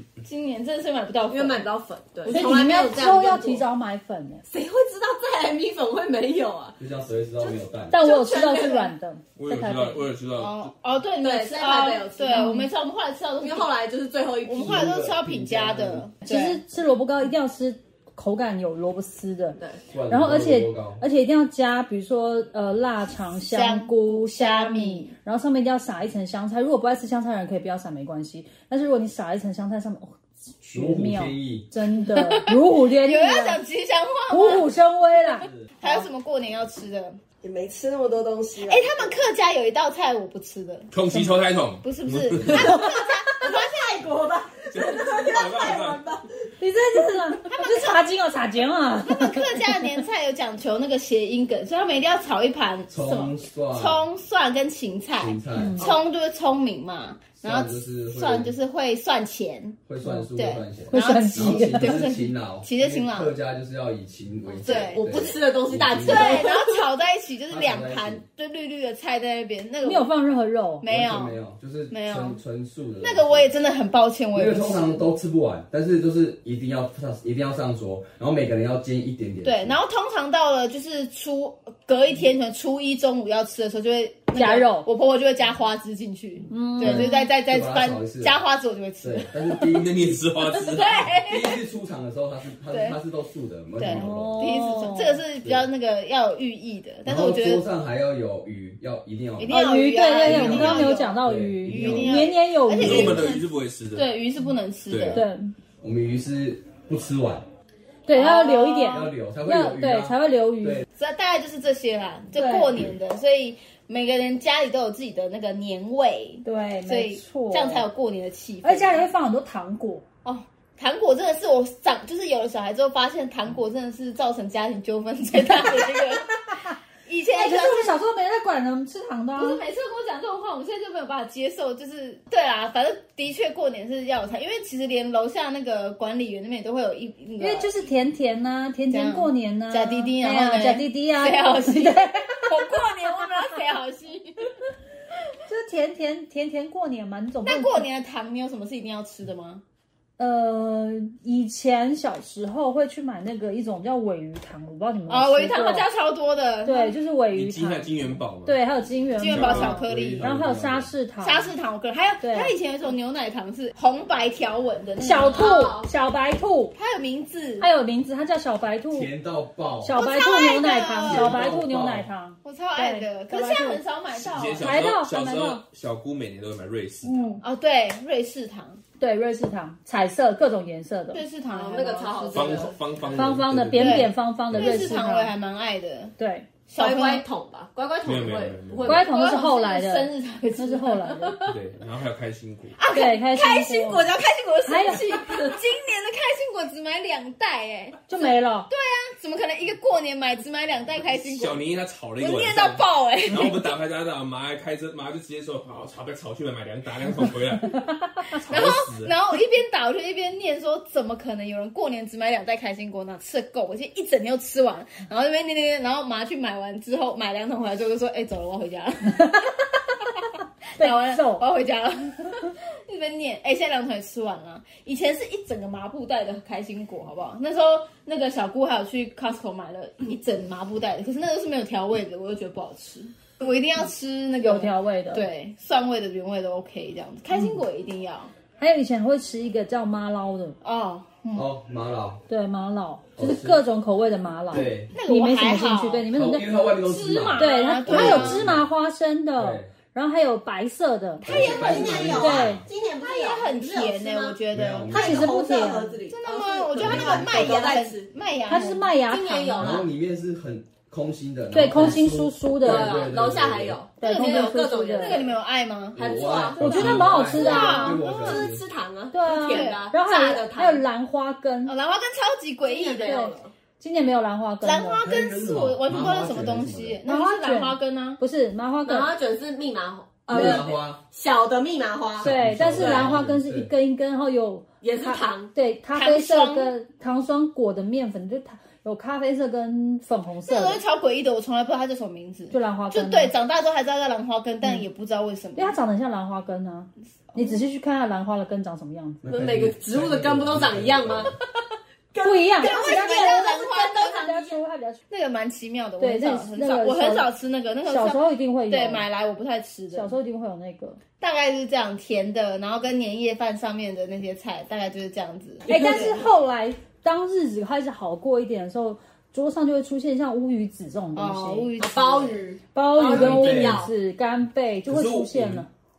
今年真的是买不到粉，因为买不到粉，对，我觉得从你来们没有要这之样用后过要提，早买粉哎、谁会知道再来米粉会没有啊？就像谁会知道没有蛋？但我有吃到是软的， 我在有台知道，北。我有知道，哦哦，对，你们对吃在台北哦有吃对到，我没吃到，我们后来吃到都因是为后来就是最后一我批们，后来都是吃到品家的，其对实吃萝卜糕一定要吃口感有萝卜丝的，对，然后而且不然萝卜糕而且一定要加，比如说呃腊肠、香菇、虾米，然后上面一定要撒一层香菜。如果不爱吃香菜的人可以不要撒，没关系。但是如果你撒一层香菜上面，哦，绝如虎哦妙，添翼，真的如虎添翼有人要啊，讲吉祥话虎吗？虎生威啦。还有什么过年要吃的？也没吃那么多东西啊哎、他们客家有一道菜我不吃的，空袭抽胎桶，不是不 是，他们客家，我发现泰国吧，好吧好吧吧，你这就是了，这茶经哦，茶经啊，他们客家的年菜有讲求那个谐音梗，所以他们一定要炒一盘什么葱蒜葱嗯蒜跟芹菜，芹菜，哦葱就是聪明嘛，然后蒜就是会蒜就是会算钱，会算数，对会算钱。会算然后计勤就是勤劳，勤就是勤劳因为客家就是要以勤为主。对我不吃的东西大家对，然后炒在一起 就是两炒在盘一起就绿绿的菜在那边，那个没有放任何肉，没完全没有，有，就是没有纯纯素的。那个我也。真的很抱歉，我那也个不通吃。常都吃不完，但是就是一定要上，一定要上桌，然后每个人要煎一点点。对，然后通常到了就是初隔一天，可能初一中午要吃的时候，就会、那个加肉我婆婆就会加花枝进去，嗯，对，就再再再就把它翻炒一次加花枝，我就会吃。对，但是第一 那你也吃花啊枝，第一次出场的时候，它是它对是它是都素的，没有对什么肉。哦第一次吃，这个是比较那个要有寓意的，但然是后我觉桌得上还要有鱼，要一定要有一定要哦，鱼，对啊对对，一定要我们刚刚没有讲到对鱼，一定要有年年有而且可是我余们，的鱼是不会吃的。，对鱼是不能吃的，对啊我们鱼是不吃完，对，它要留一点，要哦留才会要有鱼哦对啊。才会留余。对，所以大概就是这些啦，就对过年的，所以每个人家里都有自己的那个年味，对，所没以错，这样才有。过年的气氛。而且家里会放很多糖果，哦，糖果真的是我长，就是有了小孩之后，发现糖果真的是造成家庭纠纷最大的一 个。以前哎，可就是我们小时候没人在管我们吃糖的啊不。是每次都跟我讲这种话，我们现在就没有办法接受。就是对啦，反正的确过年是要有糖，因为其实连楼下那个管理员那边也都会有一，因因为就是甜甜呐，甜这甜样过年呐，假滴滴哎然呀后嘞假滴滴啊，谁好心， 我对过年我哪谁好心？就是甜甜甜甜过年嘛，你总不那能过年的糖，你有什么是一定要吃的吗？呃，以前小时候会去买那个一种叫尾鱼糖，我不知道你们有没有啊，尾鱼吃糖过他加超多的，对，就是尾你鱼金糖还，金元宝嘛，，对，还有金元金元宝宝巧克力嗯然后还有沙士糖，沙士糖我个人还有，对他以前有一种牛奶糖是红白条纹的那种小兔哎哦、小白兔，它有名字，它有名字，它叫小白兔，甜到爆，小白兔牛奶糖，我超小爱的白兔牛奶糖，我超爱的，可对是现在很少买到啊。以前小时候还小到时还候到小姑每年都会买瑞士，嗯，哦，对，瑞士糖，对，瑞士糖，彩色各种颜色的，瑞士糖哦还那个蛮超好吃吃的方方方方方的、对扁对对扁方方的瑞士士糖我也还蛮爱的。对，小乖朋乖友桶吧，乖乖桶没有没不有会没有不会乖桶那是后来生的，日才会吃，那是后来的， 对，然后还有开心果，对，开心啊开心果，只要开心果我还有生气。今年的开心果只买两袋，哎， 就没了，怎么可能一个过年买只买两袋开心小果？宁他吵了一我个晚念到上。爆，哎，然后我们打牌打打，妈开车，妈就直接说好吵不吵去买买两打两桶回 来，吵死了。然后一边打我就一边念说，怎么可能有人过年只买两袋开心果呢？吃得够，我今天一整天都吃完。然后一边念念念，然后马上去买完之后买两桶回来之后就说，哎、走了，我要回 家了，被打完了揍我要回家了，一边念，哎、现在两桶也吃完了，以前是一整个麻布袋的开心果，好不好？那时候那个小姑还有去 Costco 买了一整麻布袋的，可是那个是没有调味的，我又觉得不好吃，我一定要吃那个有调味的。，对，蒜味的、原味都 OK，这样子。开心果也一定要、还有以前会吃一个叫麻捞的，哦。嗯哦，麻辣，对麻老，就是哦是各种口味的麻老。，对，哦那个你我没什还么兴好趣，，对，你因们怎么为它外面都是芝麻对它啊对它啊有芝麻花生的对，然后还有白色的，它也今年有对啊，今年不它是也有很甜呢、呢，我觉没有得我。们它其实不甜红色盒子里真的哦是吗？我觉得它那个麦有芽在很吃，麦芽它是麦芽今糖年有然啊，后里面是很空心的，对，然后空很心酥酥酥对有对的，啊对，楼下还有，对，那个里面空心有酥各种酥人那个你的，们有爱吗？还不错啊我觉得蛮好吃的啊对我就喜欢是吃吃糖啊，对啊甜的啊，然后还炸有的还有糖，兰花羹，哦，兰花羹超级诡异没有的，了今年没有兰花羹了，兰花羹是我完全不知道是什么东西，那麻就花是卷兰花羹啊。不是麻花羹然，后卷是蜜麻花，木兰呃，花，小的蜜麻花，对，但是对兰花羹是一根一根，然后有也是糖，对咖啡色跟糖霜裹的面粉，就糖有咖啡色跟粉红色这个东的西，超诡异的，我从来不知道它叫什么名字。就兰花就羹啊。对，长大之后还知道叫兰花羹，但也不知道为什么嗯因为。它长得很像兰花羹啊，你仔细去看它兰花的根长什么样子，每个植物的根不都长一样吗？不一样。对，为什么叫兰花羹？它比较粗，它比较粗。那个蛮奇妙的，我很对少那个很那少，个我很小少吃那个，那个小时上候一定会有，对买来我不太吃的小。时候一定会有那个。大概就是这样，甜的，然后跟年夜饭上面的那些菜，大概就是这样子。哎，但是后来当日子开始好过一点的时候，桌上就会出现像乌鱼子这种哦，东乌西，鱼啊子鲍。鱼，鲍鱼跟乌鱼干子、干贝就会出现了。